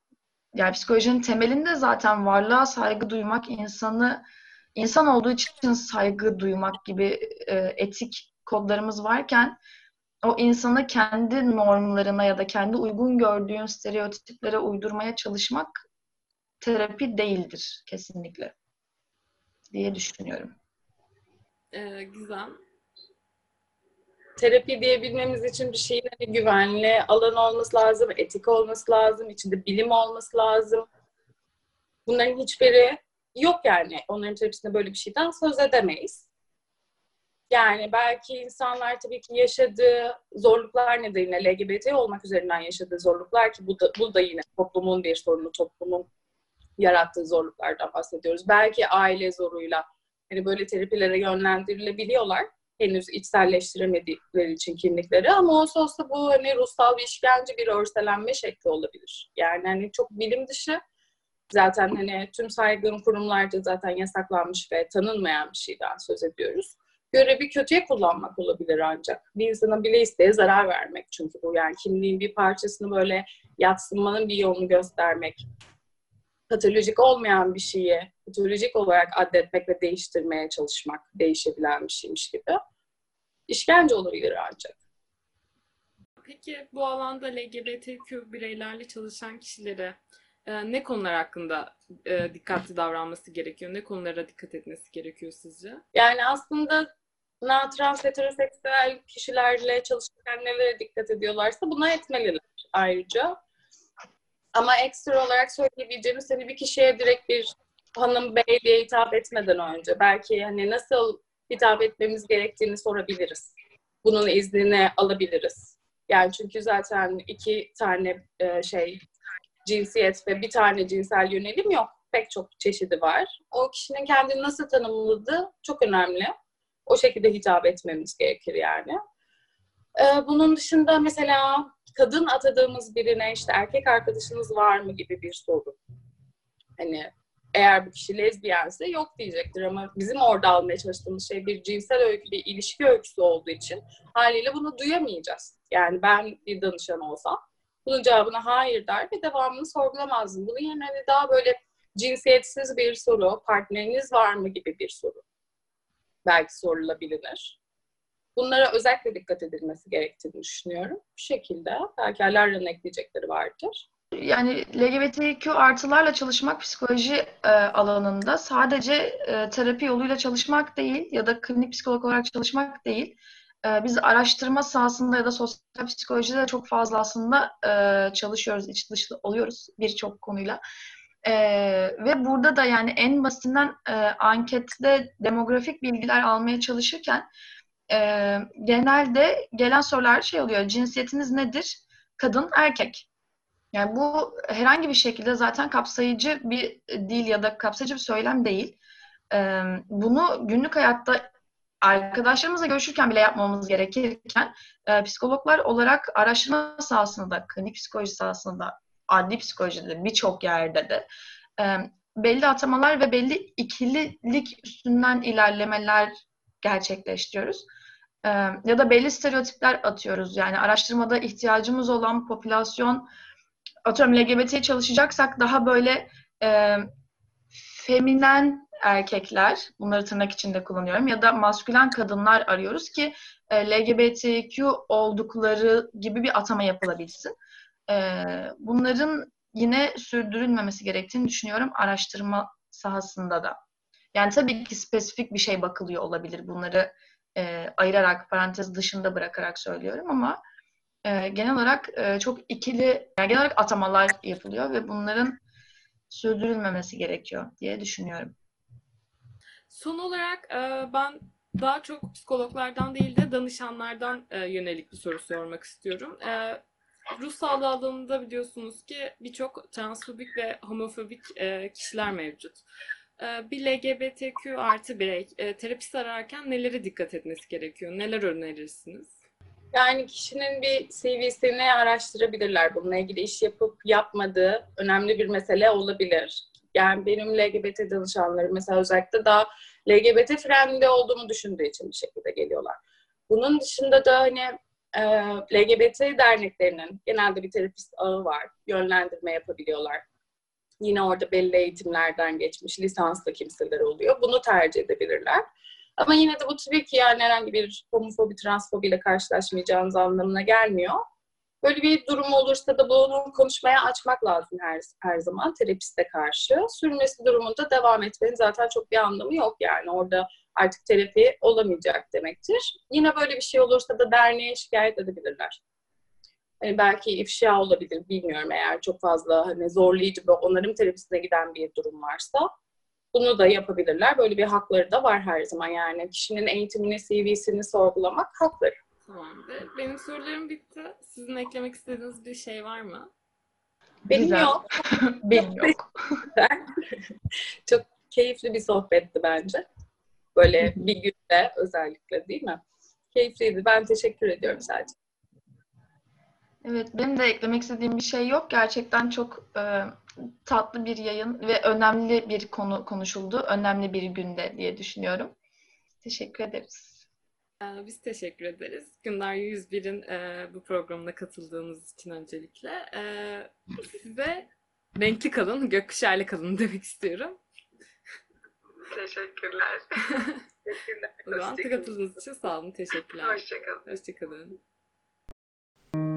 yani psikolojinin temelinde zaten varlığa saygı duymak, insanı insan olduğu için saygı duymak gibi e, etik kodlarımız varken o insanı kendi normlarına ya da kendi uygun gördüğün stereotiplere uydurmaya çalışmak terapi değildir kesinlikle diye düşünüyorum. Ee, Gizem. Terapi diyebilmemiz için bir şeyin hani güvenli alan olması lazım, etik olması lazım, içinde bilim olması lazım. Bunların hiçbiri yok yani. Onların terapisinde böyle bir şeyden söz edemeyiz. Yani belki insanlar tabii ki yaşadığı zorluklar nedeniyle LGBT olmak üzerinden yaşadığı zorluklar ki bu da, bu da yine toplumun bir sorunu, toplumun yarattığı zorluklardan bahsediyoruz. Belki aile zoruyla hani böyle terapilere yönlendirilebiliyorlar. Henüz içselleştiremedikleri için kimlikleri ama olsa olsa bu hani ruhsal bir işkence, bir örselenme şekli olabilir. Yani hani çok bilim dışı zaten hani tüm saygın kurumlarca zaten yasaklanmış ve tanınmayan bir şeyden söz ediyoruz görevi kötüye kullanmak olabilir ancak. Bir insana bile isteye zarar vermek çünkü bu yani kimliğin bir parçasını böyle yatsınmanın bir yolunu göstermek. Patolojik olmayan bir şeyi patolojik olarak addetmek ve değiştirmeye çalışmak değişebilen bir şeymiş gibi. İşkence olabilir ancak. Peki bu alanda LGBTQ bireylerle çalışan kişilere e, ne konular hakkında e, dikkatli davranması gerekiyor? Ne konulara dikkat etmesi gerekiyor sizce? Yani aslında na trans heteroseksüel kişilerle çalışırken nelere dikkat ediyorlarsa buna etmeliler ayrıca. Ama ekstra olarak söyleyebileceğimiz hani bir kişiye direkt bir hanım bey diye hitap etmeden önce belki hani nasıl hitap etmemiz gerektiğini sorabiliriz. Bunun iznini alabiliriz. Yani çünkü zaten iki tane e, şey cinsiyet ve bir tane cinsel yönelim yok. Pek çok çeşidi var. O kişinin kendini nasıl tanımladığı çok önemli. O şekilde hitap etmemiz gerekir yani. Ee, bunun dışında mesela kadın atadığımız birine işte erkek arkadaşınız var mı gibi bir soru. Hani eğer bu kişi lezbiyense yok diyecektir ama bizim orada almaya çalıştığımız şey bir cinsel öykü, bir ilişki öyküsü olduğu için haliyle bunu duyamayacağız. Yani ben bir danışan olsam bunun cevabına hayır der ve devamını sorgulamazdım. Bunun yerine hani daha böyle cinsiyetsiz bir soru, partneriniz var mı gibi bir soru belki sorulabilir. Bunlara özellikle dikkat edilmesi gerektiğini düşünüyorum. Bu şekilde. Belki Alara'nın ekleyecekleri vardır. Yani LGBTQ artılarla çalışmak psikoloji e, alanında sadece e, terapi yoluyla çalışmak değil ya da klinik psikolog olarak çalışmak değil. E, biz araştırma sahasında ya da sosyal psikolojide çok fazla aslında e, çalışıyoruz, iç dışlı oluyoruz birçok konuyla. Ee, ve burada da yani en basitinden e, ankette demografik bilgiler almaya çalışırken e, genelde gelen sorular şey oluyor. Cinsiyetiniz nedir? Kadın, erkek. Yani bu herhangi bir şekilde zaten kapsayıcı bir dil ya da kapsayıcı bir söylem değil. E, bunu günlük hayatta arkadaşlarımızla görüşürken bile yapmamız gerekirken e, psikologlar olarak araştırma sahasında, klinik psikoloji sahasında adli psikolojide birçok yerde de e, belli atamalar ve belli ikililik üstünden ilerlemeler gerçekleştiriyoruz. E, ya da belli stereotipler atıyoruz. Yani araştırmada ihtiyacımız olan popülasyon atıyorum LGBT'ye çalışacaksak daha böyle e, feminen erkekler, bunları tırnak içinde kullanıyorum ya da maskülen kadınlar arıyoruz ki e, LGBTQ oldukları gibi bir atama yapılabilsin. E, bunların yine sürdürülmemesi gerektiğini düşünüyorum araştırma sahasında da. Yani tabii ki spesifik bir şey bakılıyor olabilir. Bunları e, ayırarak, parantez dışında bırakarak söylüyorum ama e, genel olarak e, çok ikili, yani genel olarak atamalar yapılıyor ve bunların sürdürülmemesi gerekiyor diye düşünüyorum. Son olarak e, ben Daha çok psikologlardan değil de danışanlardan e, yönelik bir soru sormak istiyorum. E, ruh sağlığı alanında biliyorsunuz ki birçok transfobik ve homofobik kişiler mevcut. Bir LGBTQ artı birey terapist ararken nelere dikkat etmesi gerekiyor? Neler önerirsiniz? Yani kişinin bir CV'sini araştırabilirler. Bununla ilgili iş yapıp yapmadığı önemli bir mesele olabilir. Yani benim LGBT danışanlarım mesela özellikle daha LGBT friendly olduğumu düşündüğü için bir şekilde geliyorlar. Bunun dışında da hani e, LGBT derneklerinin genelde bir terapist ağı var. Yönlendirme yapabiliyorlar. Yine orada belli eğitimlerden geçmiş lisanslı kimseler oluyor. Bunu tercih edebilirler. Ama yine de bu tabii ki yani herhangi bir homofobi, transfobiyle karşılaşmayacağınız anlamına gelmiyor. Böyle bir durum olursa da bunu konuşmaya açmak lazım her, her zaman terapiste karşı. Sürmesi durumunda devam etmenin zaten çok bir anlamı yok yani. Orada artık terapi olamayacak demektir. Yine böyle bir şey olursa da derneğe şikayet edebilirler. Hani belki ifşa olabilir bilmiyorum eğer çok fazla hani zorlayıcı bir onarım terapisine giden bir durum varsa bunu da yapabilirler. Böyle bir hakları da var her zaman yani. Kişinin eğitimini, CV'sini sorgulamak hakları. Tamamdır. Benim sorularım bitti. Sizin eklemek istediğiniz bir şey var mı? Benim Güzel. yok. Benim yok. Çok keyifli bir sohbetti bence. Böyle bir günde özellikle değil mi? Keyifliydi. Ben teşekkür ediyorum sadece. Evet, benim de eklemek istediğim bir şey yok. Gerçekten çok e, tatlı bir yayın ve önemli bir konu konuşuldu. Önemli bir günde diye düşünüyorum. Teşekkür ederiz. Ee, Biz teşekkür ederiz. Gündar 101'in e, bu programına katıldığınız için öncelikle. Ee, size renkli kalın, gökkuşağıyla kalın demek istiyorum. Teşekkürler. O zaman katıldığınız için sağ olun, teşekkürler. Hoşçakalın. Hoşçakalın.